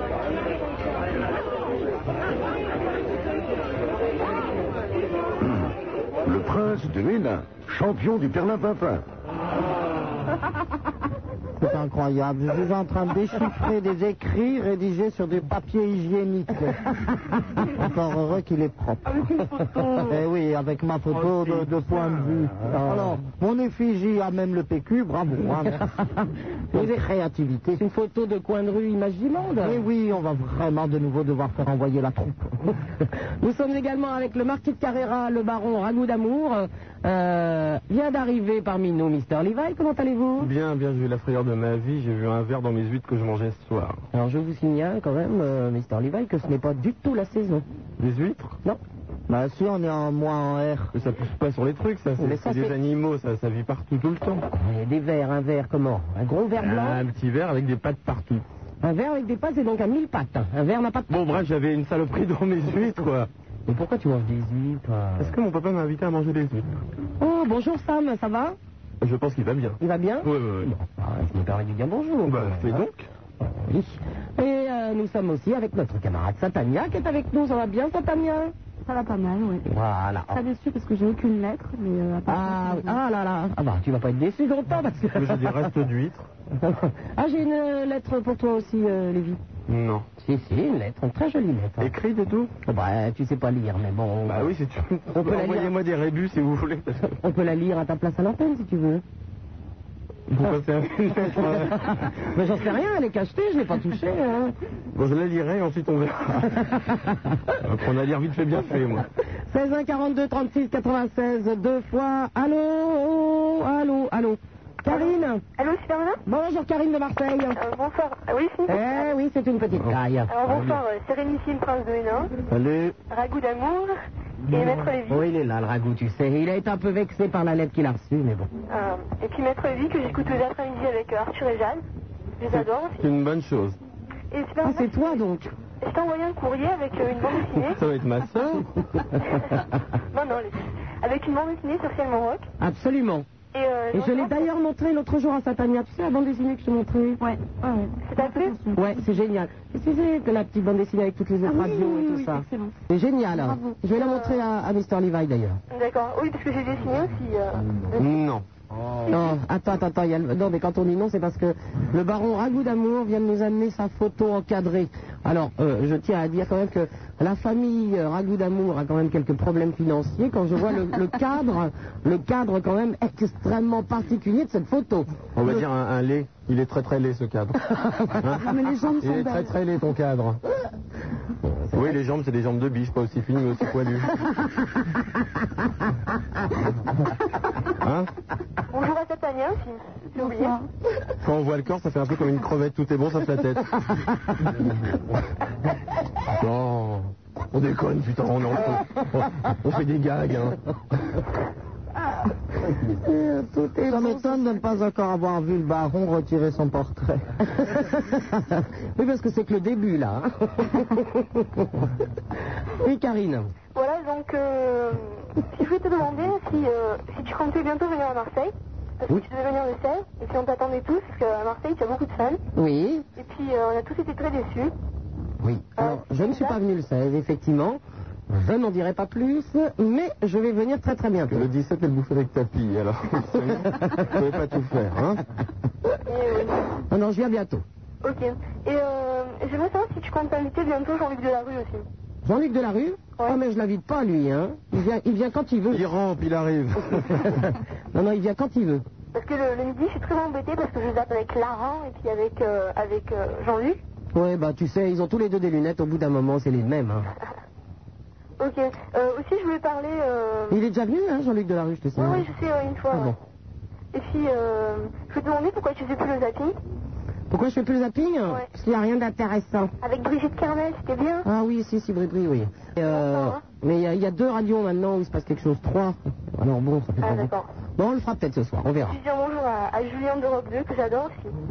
Le prince de Hénin, champion du Perlin-Pimpin. C'est incroyable. Je suis en train de déchiffrer des écrits rédigés sur du papier hygiénique. Encore heureux qu'il est propre. Eh oui, avec ma photo de, de point de vue. Alors, mon effigie a même le PQ, bravo. hein. Quelle créativité. Une photo de coin de rue Imagimonde. Mais oui, on va vraiment de nouveau devoir faire envoyer la troupe. Nous sommes également avec le marquis de Carrera, le baron Ragout d'Amour. Euh, vient d'arriver parmi nous Mister Levi. Comment allez-vous Bien, bien, j'ai eu la frayeur de ma vie, j'ai vu un verre dans mes huîtres que je mangeais ce soir. Alors, je vous signale quand même, euh, Mister Levi, que ce n'est pas du tout la saison. Des huîtres Non. Bah si, on est en mois en R. Que ça pousse pas sur les trucs, ça, Mais c'est ça, c'est des c'est- animaux, ça, ça vit partout tout le temps. Il y a des verres, un verre comment Un gros verre blanc Un petit verre avec des pattes partout. Un verre avec des pattes, c'est donc à mille pattes. Un verre n'a pas de Bon, bref, j'avais une saloperie dans mes huîtres, quoi. Mais pourquoi tu manges des huîtres euh Est-ce que mon papa m'a invité à manger des huîtres Oh, bonjour Sam, ça va Je pense qu'il va bien. Il va bien Ouais, ouais, ouais. Ah, je me permets de lui dire bonjour. Ah, Bah, fais donc. Oui. Et euh, nous sommes aussi avec notre camarade Satania qui est avec nous. Ça va bien, Satania Ça va pas mal, oui. Voilà. Pas déçu parce que j'ai aucune lettre, mais euh, à part Ah, ça, oui. ça va. ah là là. Ah bah, tu vas pas être déçu longtemps parce que. Mais J'ai des restes d'huîtres. ah, j'ai une euh, lettre pour toi aussi, euh, Lévi. Non. Si, si, une lettre, une très jolie lettre. Écrites et tout Oh, Bah, tu sais pas lire, mais bon. Bah oui, c'est tout. On peut la lire. Envoyez-moi des rébus si vous voulez. parce que- On peut la lire à ta place à l'antenne si tu veux. Pourquoi c'est un mais j'en sais rien, elle est cachetée, je l'ai pas touchée. hein. Bon, je la lirai, ensuite on verra. on a lire vite fait, bien fait, moi. 16 1 42 36 96 deux fois. Allô, allô, allô. Karine. Ah, Allô, Superman Bonjour Karine de Marseille. euh, Bonsoir. Ah Oui, c'est une petite- Eh oui, c'est une petite taille. Alors, bonsoir, euh, Sérénissime Prince de Hénin, Salut. Ragout d'Amour et Maître Lévy. Oui, Oh, il est là, le ragoût, tu sais. Il a été un peu vexé par la lettre qu'il a reçue, mais bon. Euh, et puis Maître Lévy que j'écoute les après-midi avec euh, Arthur et Jeanne. Je les adore aussi. C'est une bonne chose. Et Ah, Superman, c'est toi donc je t'ai envoyé un courrier avec euh, une bande dessinée. Ça va être ma soeur. non, non, les- avec une bande dessinée sur Ciel Rock. Absolument. Et, euh, Et je l'ai d'ailleurs montré l'autre jour à Satania. Tu sais la bande dessinée que je te montrais Ouais, ouais, ouais. C'est pas plus Ouais, c'est génial. Qu'est-ce que c'est que la petite bande dessinée avec toutes les autres oui, radios oui, et tout oui, ça excellent. C'est génial. hein. Bravo. Je vais la montrer à, à Mr. Levi d'ailleurs. D'accord. Oui, parce que j'ai dessiné aussi. euh, Mm. Non. Non, attends, attends, attends. il y a le- Non, mais quand on dit non, c'est parce que le baron Ragout d'Amour vient de nous amener sa photo encadrée. Alors, euh, je tiens à dire quand même que la famille euh, Ragout d'Amour a quand même quelques problèmes financiers quand je vois le, le cadre, le cadre quand même extrêmement particulier de cette photo. On va dire un, un lait. Il est très très laid ce cadre. Hein Ah, Mais les jambes Il sont est très belles. très laid ton cadre. Oui, les jambes, c'est des jambes de biche, pas aussi fines mais aussi poilues. Hein Bonjour à Satania aussi. J'ai oublié. Quand on voit le corps, ça fait un peu comme une crevette. Tout est bon, sauf la tête. Non. On déconne, putain, on, est en- on- on fait des gags. Hein. Ça m'étonne de ne pas encore avoir vu le baron retirer son portrait. oui, parce que c'est que le début là. hein. oui, Karine. Voilà, donc, euh, si je voulais te demander si, euh, si tu comptais bientôt venir à Marseille, parce que tu devais venir le 16, et puis on t'attendait tous, parce qu'à Marseille, tu as beaucoup de fans, Oui. et puis euh, on a tous été très déçus. Oui. Alors, je ne suis pas venu le 16, effectivement. Je n'en dirai pas plus, mais je vais venir très très bientôt. Le 17, elle bouffait avec tapis, alors. Vous pouvez pas tout faire, hein Et, euh, Non, non, je viens bientôt. ok. Et euh, j'aimerais savoir si tu comptes inviter bientôt Jean-Luc Delarue aussi. Jean-Luc Delarue Ah, mais je l'invite pas, lui, hein. Il vient, il vient quand il veut. Il rampe, il arrive. non, non, il vient quand il veut. Parce que le, le midi, je suis très embêtée parce que je zappe avec Laurent et puis avec, euh, avec euh, Jean-Luc. Ouais, bah, tu sais, ils ont tous les deux des lunettes, au bout d'un moment, c'est les mêmes, hein. Ok. Euh, aussi, je voulais parler... euh, Il est déjà venu, hein, Jean-Luc Delarue, je te Oui, signale. oui, je sais, ouais, une fois. Ah ouais. bon. Et puis, euh, je voulais te demander pourquoi tu faisais plus le zapping Pourquoi je fais plus le zapping Ouais. Parce qu'il n'y a rien d'intéressant. Avec Brigitte Carmel, c'était bien Ah oui, si, si, Bribri, oui. Et, euh, Bonsoir, hein. mais il y, a- il y a deux radios maintenant où il se passe quelque chose, trois. Alors bon, ça fait Ah, pas d'accord. beaucoup. Bon, on le fera peut-être ce soir, on verra. Je dis un bonjour à, à Julien d'Europe 2 que j'adore aussi.